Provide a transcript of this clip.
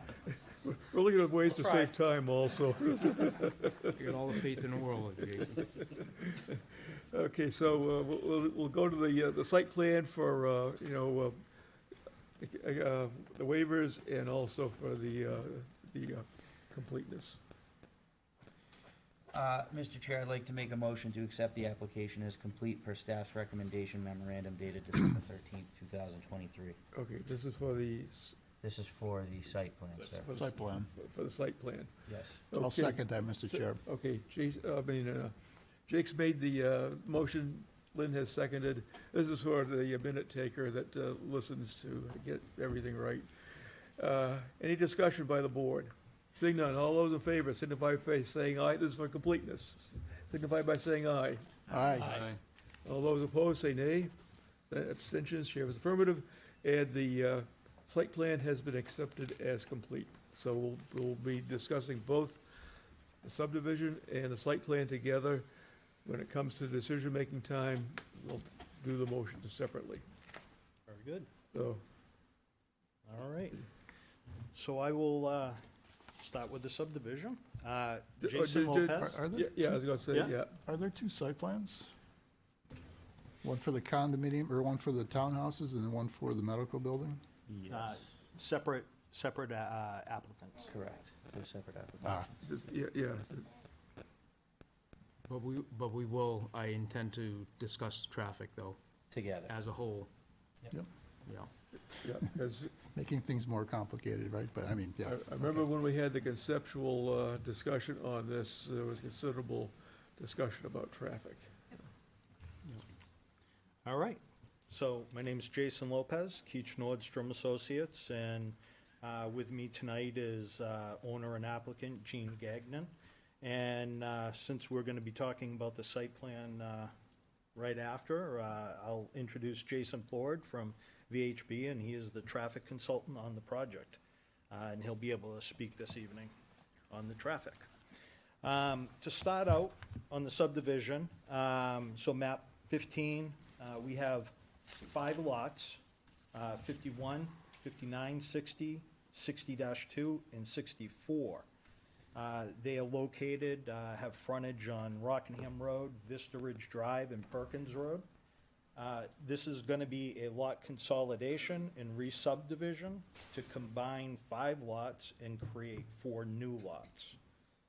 we're looking at ways to save time also. You got all the faith in the world, Jason. Okay, so uh, we'll, we'll- we'll go to the, uh, the site plan for, uh, you know, uh, uh, the waivers and also for the, uh, the uh, completeness. Uh, Mr. Chair, I'd like to make a motion to accept the application as complete per staff's recommendation memorandum dated December thirteenth, two thousand twenty-three. Okay, this is for the, s- This is for the site plan, sir. for the, Site plan. for the site plan. Yes. Okay. I'll second that, Mr. So- Chair. Okay, Jason, I mean, uh, Jake's made the uh, motion, Lynn has seconded. This is for the minute taker that uh, listens to get everything right. Uh, Any discussion by the board? Seeing none, all those in favor signify by saying aye. This is for completeness. Signify by saying aye. Aye. All those opposed, say nay. Abstentions, chair is affirmative. And the uh, site plan has been accepted as complete. So we'll, we'll be discussing both the subdivision and the site plan together. When it comes to decision-making time, we'll do the motions separately. Very good. So, All right. So I will uh, start with the subdivision. Uh, D- uh, Jason d- d- Lopez? Are yeah, there, yeah, I was gonna say, Yeah. yeah. are there two site plans? One for the condominium, or one for the townhouses, and one for the medical building? Yes, Separate, separate uh, applicants. correct. They're separate applications. Ah, Just- Yeah, yeah, But we, but we will, I intend to discuss traffic though, Together. as a whole. Yep. Yeah. yeah, 'cause making things more complicated, right? But I mean, yeah. I I remember when we had the conceptual uh, discussion on this, there was considerable discussion about traffic. All right. So my name is Jason Lopez, Keach Nordstrom Associates, and uh, with me tonight is uh, owner and applicant Gene Gagnon. And uh, since we're going to be talking about the site plan uh, right after, uh, I'll introduce Jason Plord from VHB, and he is the traffic consultant on the project. Uh, And he'll be able to speak this evening on the traffic. Um, To start out on the subdivision, um, so map 15, uh, we have five lots, uh, 51, 59, 60, 60-2, and 64. Uh, They are located, uh, have frontage on Rockingham Road, Vista Ridge Drive, and Perkins Road. Uh, This is going to be a lot consolidation and re-subdivision to combine five lots and create four new lots.